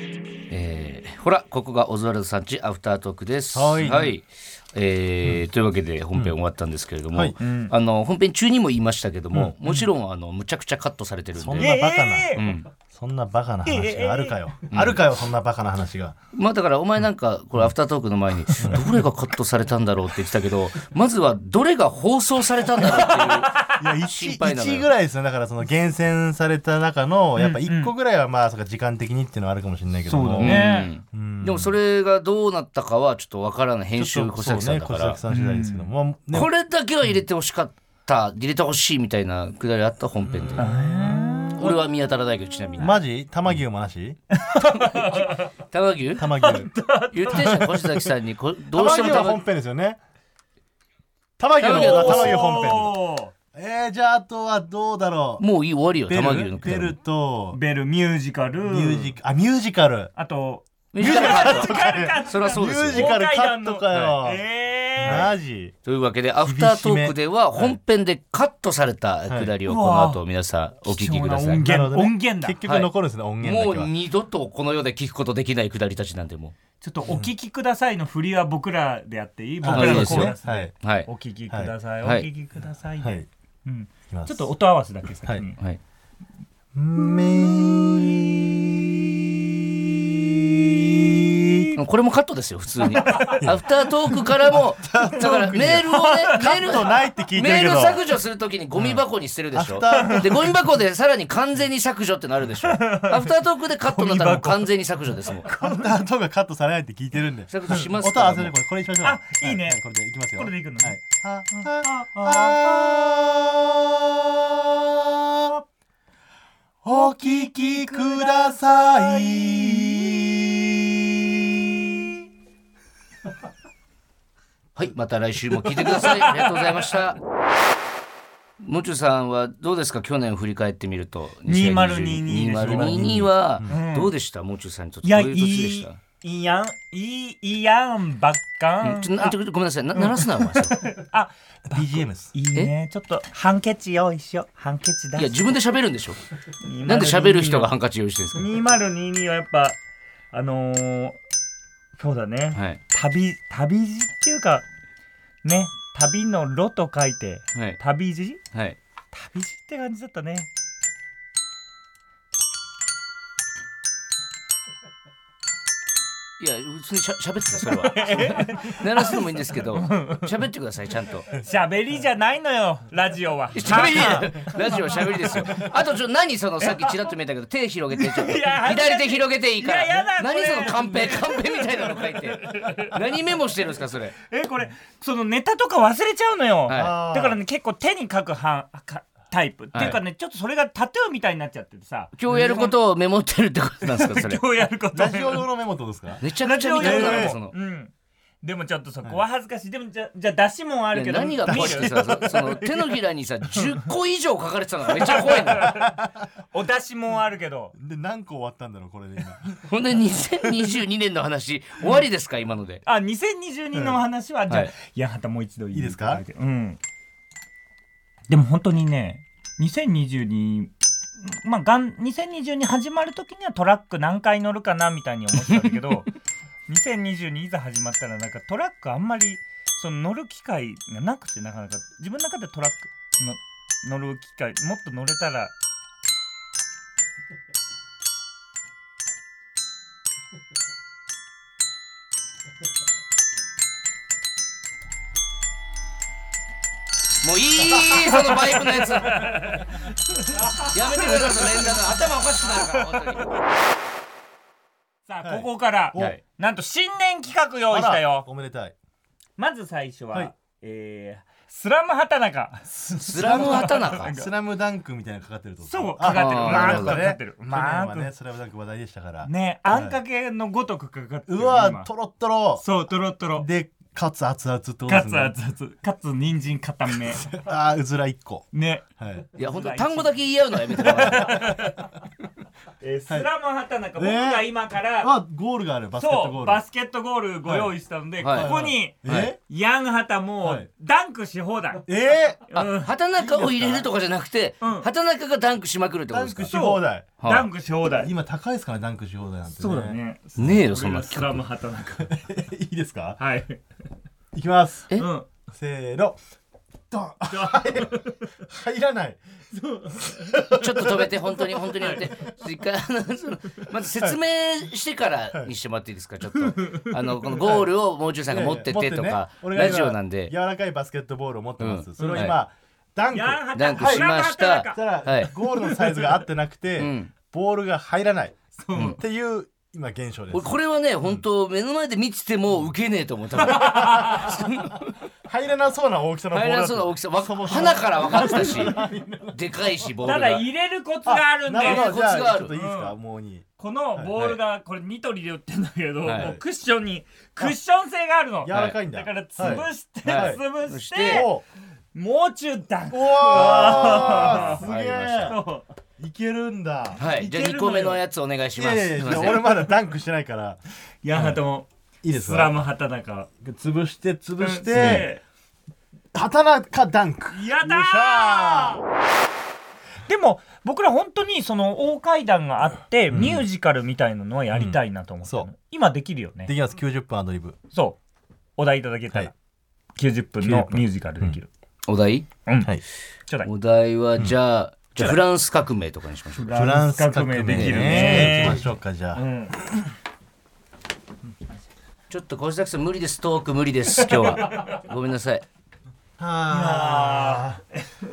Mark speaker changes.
Speaker 1: ーほらここがオズワルドさんちアフタートークです。
Speaker 2: はい
Speaker 1: えーというわけで本編終わったんですけれども、
Speaker 2: はい
Speaker 1: あの本編中にも言いましたけども、もちろんあのむちゃくちゃカットされてるん
Speaker 2: そん
Speaker 1: で。
Speaker 2: なバカな、
Speaker 1: うん
Speaker 2: そんなバカな話があるかよ、あるかよそんなバカな話が
Speaker 1: まあだからお前なんかこれアフタートークの前にどれがカットされたんだろうって言ってたけどまずはどれが放送されたんだろうって
Speaker 2: いや
Speaker 1: いう
Speaker 2: 1,
Speaker 1: 心配なの
Speaker 2: ぐ
Speaker 1: よ。
Speaker 2: らいですねだからその厳選された中のやっぱ1個ぐらいはまあそうか時間的にっていうのはあるかもしれないけども
Speaker 3: そうだね
Speaker 1: うんでもそれがどうなったかはちょっとわからない編
Speaker 2: ちょ
Speaker 1: 集
Speaker 2: っと
Speaker 1: 小
Speaker 2: そう
Speaker 1: 崎さん
Speaker 2: ね
Speaker 1: だ
Speaker 2: 小
Speaker 1: から
Speaker 2: 崎さん次第ですけども、まあね
Speaker 1: これだけは入れてほしかった入れてほしいみたいなくだりあった本編で俺は見当たらないけどちなみに
Speaker 2: マジ玉牛もなし
Speaker 1: 玉牛言
Speaker 2: 玉牛
Speaker 1: ってんじゃん越崎さんにこ どう
Speaker 2: 玉
Speaker 1: して
Speaker 2: 牛
Speaker 1: も
Speaker 2: は
Speaker 1: 玉
Speaker 2: 本
Speaker 1: 牛
Speaker 2: 編ですよね玉牛の
Speaker 1: 玉牛
Speaker 2: 玉牛本編
Speaker 3: おー
Speaker 2: えー、じゃああとはどうだろう
Speaker 1: もういい終わりよ
Speaker 2: ベ
Speaker 1: 玉牛の
Speaker 2: ル
Speaker 1: くだ
Speaker 2: ベル
Speaker 1: り
Speaker 2: と
Speaker 3: ベルミュージカル
Speaker 2: ミュージックあミュージカル
Speaker 3: あと
Speaker 1: ミュージカルカッ
Speaker 3: カ
Speaker 1: トそりゃそう
Speaker 2: ミ
Speaker 1: で
Speaker 2: ュー
Speaker 1: す
Speaker 2: ジ
Speaker 1: よ
Speaker 2: カルカットかよ、
Speaker 3: えー、
Speaker 2: マジ
Speaker 1: というわけでアフタートークでは本編でカットされたくだりをこの後皆さんお聞きください
Speaker 3: 貴重
Speaker 2: なる
Speaker 3: な音源
Speaker 2: ほどね
Speaker 3: 音源だ
Speaker 2: 結局残るんですね、音
Speaker 1: も
Speaker 2: 源だけは
Speaker 1: う二度とこの世で聞くことできないくだりたちなんでも
Speaker 3: ちょっとお聞きくださいの振りは僕らでやっていい僕
Speaker 2: あ
Speaker 3: ら
Speaker 1: いい
Speaker 3: の
Speaker 1: です
Speaker 3: コ
Speaker 1: よ
Speaker 3: ーラスで、
Speaker 2: はい
Speaker 1: はい
Speaker 3: お聞きください、
Speaker 1: はい
Speaker 3: お聞きください、
Speaker 2: はいい
Speaker 3: うん、
Speaker 2: きます
Speaker 3: ちょっと音合わせだけ先に、
Speaker 1: はいこれもカットですよ普通 にアフタートークからもだからメールをねメール
Speaker 2: ットないって聞いてる
Speaker 1: メ
Speaker 2: け
Speaker 1: ー
Speaker 2: ど
Speaker 1: ル削除するときにゴミ箱に捨てるでしょ、
Speaker 2: うんアフター
Speaker 1: でゴミ箱でさらに完全に削除ってなるでし ょアフタートークでカットになったらもう完全に削除ですもん
Speaker 2: カウンターとかカットされないって聞いてるんで
Speaker 1: 削除します
Speaker 2: 音
Speaker 1: から
Speaker 2: 合わせでこれこれにしましょう
Speaker 3: あいいね
Speaker 2: はこれでいきますよ
Speaker 3: これでいくのね
Speaker 2: はいあああお聞きください
Speaker 1: はいまた来週も聞いてくださいありがとうございましたもちゅさんはどうですか去年振り返ってみると
Speaker 3: 2022
Speaker 1: 2022は
Speaker 3: うん
Speaker 1: どうでしたもちゅさんにとって
Speaker 3: い
Speaker 1: どう
Speaker 3: や
Speaker 1: いう
Speaker 3: い
Speaker 1: 年でした
Speaker 3: いいやんいいいやんばっかん
Speaker 1: ちょな
Speaker 3: あ
Speaker 1: ちょごめんなさい、な鳴らすな、お前。そ れ
Speaker 2: BGM です
Speaker 3: いいねちょっとハンケチ用意しようハンケチだ
Speaker 1: いや、自分で喋るんでしょ。
Speaker 3: 2022
Speaker 1: なんで喋る人がハンカチ用意してるんです
Speaker 3: 2022はやっぱあのー、そうだね、
Speaker 1: か。はい。
Speaker 3: 旅旅路っていうかね旅の路と書いて
Speaker 1: はい。
Speaker 3: 旅路
Speaker 1: はい。
Speaker 3: 旅路って感じだったね
Speaker 1: いや、普通にしゃ喋ってた、それは。 鳴らすのもいいんですけど、喋ってください、ちゃんと。
Speaker 3: 喋りじゃないのよラジオは
Speaker 1: 喋り ラジオは喋りですよ。あと、ちょ、何その、さっきちらっと見えたけど、手広げて、ちょっと。
Speaker 3: いや
Speaker 1: 左手広げていいから。
Speaker 3: いややだこ
Speaker 1: 何
Speaker 3: れ
Speaker 1: そのカンペ、カンペみたいなの書いて。何メモしてるんですか、それ。
Speaker 3: えこれそのネタとか忘れちゃうのよ、
Speaker 1: はい
Speaker 2: あー
Speaker 3: だからね結構手に書くはんかタイプ、っていうかねちょっとそれがタトゥーみたいになっちゃっててさ
Speaker 1: 今日やることをメモってるってことなんですか、それ。
Speaker 3: 今日やること
Speaker 2: ラジオ用のメモってことです か
Speaker 1: めちゃくちゃ見たくなる
Speaker 2: ラジ
Speaker 1: も
Speaker 2: オ
Speaker 1: んその。
Speaker 2: 用
Speaker 3: うんでもちょっとそこは恥ずかしい、でもじゃじゃあ出しもんある
Speaker 1: い
Speaker 3: け
Speaker 1: や
Speaker 3: ど
Speaker 1: 何が
Speaker 3: 見
Speaker 1: 怖いって
Speaker 3: る
Speaker 1: さそその手のひらにさ10個以上書かれてたのがめっちゃ怖 いのよ
Speaker 3: お出しもんあるけど
Speaker 2: で何個終わったんだろうこれで 今
Speaker 1: ほんで2022年の話終わりですか今ので
Speaker 3: あ2022の話は、じゃあ、
Speaker 1: はい
Speaker 3: い、やはたもう一度い
Speaker 2: いいですか
Speaker 3: うんでも本当にね2022まあがん2022始まる時にはトラック何回乗るかなみたいに思ってたんだけ ど2022いざ始まったらなんかトラックあんまりその乗る機会がなくてなかなか自分の中でトラックの乗る機会もっと乗れたら
Speaker 1: もういいそのバイクのやつやめてください連打の頭おかしくなるから本当に
Speaker 3: さあ、
Speaker 2: はい
Speaker 3: ここから、
Speaker 2: お
Speaker 1: はい
Speaker 3: なんと新年企画用意したよ
Speaker 2: あらおめでたい
Speaker 3: まず最初は、
Speaker 2: はい
Speaker 3: えースラム畑中
Speaker 1: スラム畑中
Speaker 2: スラムダンクみたいなのかかってるってこと
Speaker 3: そう
Speaker 2: あ
Speaker 3: かかってる
Speaker 1: あー
Speaker 3: マーク
Speaker 1: な
Speaker 3: か
Speaker 1: る
Speaker 3: かってるマ
Speaker 2: 去
Speaker 3: ー
Speaker 2: 年はね
Speaker 3: ク
Speaker 2: スラムダンク話題でしたから
Speaker 3: ねあんかけのごとくかかってる
Speaker 2: う
Speaker 3: よ
Speaker 2: わ
Speaker 3: 今
Speaker 2: とろっとろ
Speaker 3: そうとろとろ
Speaker 2: でかつ熱々ってことで
Speaker 3: か
Speaker 2: す
Speaker 3: つ
Speaker 2: ね
Speaker 3: 熱々かつ人参固め
Speaker 2: あーうずら一個
Speaker 3: ね
Speaker 2: はい
Speaker 1: いや本当単語だけ言い合うのはやめてください
Speaker 3: えースラム畑中、
Speaker 2: ね
Speaker 3: 僕が今から、
Speaker 2: あ、ゴールがある、バスケットゴ
Speaker 3: そう
Speaker 2: ール。
Speaker 3: バスケットゴールご用意したので、
Speaker 1: はい
Speaker 3: ここに、
Speaker 1: はい
Speaker 2: え
Speaker 3: ヤン畑も
Speaker 2: は
Speaker 3: う
Speaker 2: い
Speaker 3: ダンクし放題、
Speaker 2: えー
Speaker 3: う
Speaker 1: あ
Speaker 3: ん
Speaker 1: 畑中を入れるとかじゃなくて
Speaker 3: うん
Speaker 1: 畑中がダンクしまくるってこ
Speaker 2: ダ
Speaker 1: とです
Speaker 2: ン
Speaker 1: か
Speaker 2: クし放題。
Speaker 1: はい
Speaker 3: ダンクし放題
Speaker 2: 今高いですから、ダンクし放題なんて。
Speaker 3: そうだ。ね
Speaker 1: ねえよそんな
Speaker 3: スラム畑中
Speaker 2: いいですか
Speaker 3: はい
Speaker 2: いきます。
Speaker 1: え
Speaker 3: うん
Speaker 2: せーの。 ドン入らない。
Speaker 1: ちょっと止めて本当に本当にやめて一回あのそのまず説明してからにしてもらっていいですかちょっとあのこのゴールをもう中さんが持っててとか
Speaker 2: 持ってね俺が今
Speaker 1: ラジオなんで
Speaker 2: 柔らかいバスケットボールを持ってま
Speaker 1: うん
Speaker 2: す。それを今、ダンク。
Speaker 3: ヤン
Speaker 1: ダン
Speaker 3: 畑
Speaker 1: クしました
Speaker 3: スラム畑中
Speaker 2: したら、
Speaker 1: はい
Speaker 2: ゴールのサイズが合ってなくて、
Speaker 1: うん
Speaker 2: ボールが入らないっていう今現象です
Speaker 1: 俺これはね本当目の前で見てても受けねえと思った
Speaker 2: 入らなそうな大きさのボー
Speaker 1: 入らな
Speaker 2: ルだった
Speaker 1: そうな大きさわ
Speaker 2: そもそも
Speaker 1: 花から分かってたしでかいしボー
Speaker 3: た
Speaker 1: ル
Speaker 3: だ
Speaker 1: が
Speaker 3: 入れるコツがあるんで
Speaker 2: なるほどじ
Speaker 1: コツが
Speaker 2: ゃ
Speaker 1: あ
Speaker 2: あ
Speaker 1: る
Speaker 2: ちょっといいですか、もうに
Speaker 3: このボールがこれニトリで売ってんだけど、
Speaker 1: はい
Speaker 3: もうクッションにクッション性があるの
Speaker 2: 柔らかいんだ、
Speaker 3: だから潰して、
Speaker 1: はい
Speaker 3: 潰して、
Speaker 1: はい
Speaker 2: お
Speaker 3: もう中ダンク
Speaker 2: おーすげ
Speaker 1: 入りました
Speaker 2: え
Speaker 3: そう
Speaker 2: いけるんだ
Speaker 1: はいじゃあ
Speaker 3: い
Speaker 1: 2
Speaker 3: けるのよ
Speaker 1: 個目のやつお願いし
Speaker 2: い
Speaker 1: ま
Speaker 2: や
Speaker 1: す
Speaker 2: いや
Speaker 1: す
Speaker 2: い
Speaker 1: い
Speaker 2: や
Speaker 1: ません
Speaker 2: 俺まだダンクしてないから
Speaker 3: ヤンハタも
Speaker 2: いいです
Speaker 3: スラ
Speaker 2: ム
Speaker 3: ム畑中
Speaker 2: 潰して潰し
Speaker 3: で
Speaker 2: て、刀かダンク
Speaker 3: や
Speaker 2: よっしゃ
Speaker 3: だーでも僕ら本当にその大階段があって、ミュージカルみたいなのはやりたいなと思って、
Speaker 2: うんそう
Speaker 3: 今できるよね
Speaker 2: できます90分アドリブ
Speaker 3: そうお題いただけたら、
Speaker 2: はい
Speaker 3: 90分のミュージカルできる、
Speaker 1: お題
Speaker 2: はい
Speaker 3: ちょうだい
Speaker 1: お題はじゃあじゃあフランス革命とかにしましょう
Speaker 3: フ
Speaker 1: か
Speaker 2: フランス革命
Speaker 3: でき
Speaker 2: 行
Speaker 3: るね
Speaker 2: きましょうかじゃあ、
Speaker 3: うん
Speaker 1: ちょっと小崎さん無理ですトーク無理です今日はごめんなさい
Speaker 2: はあ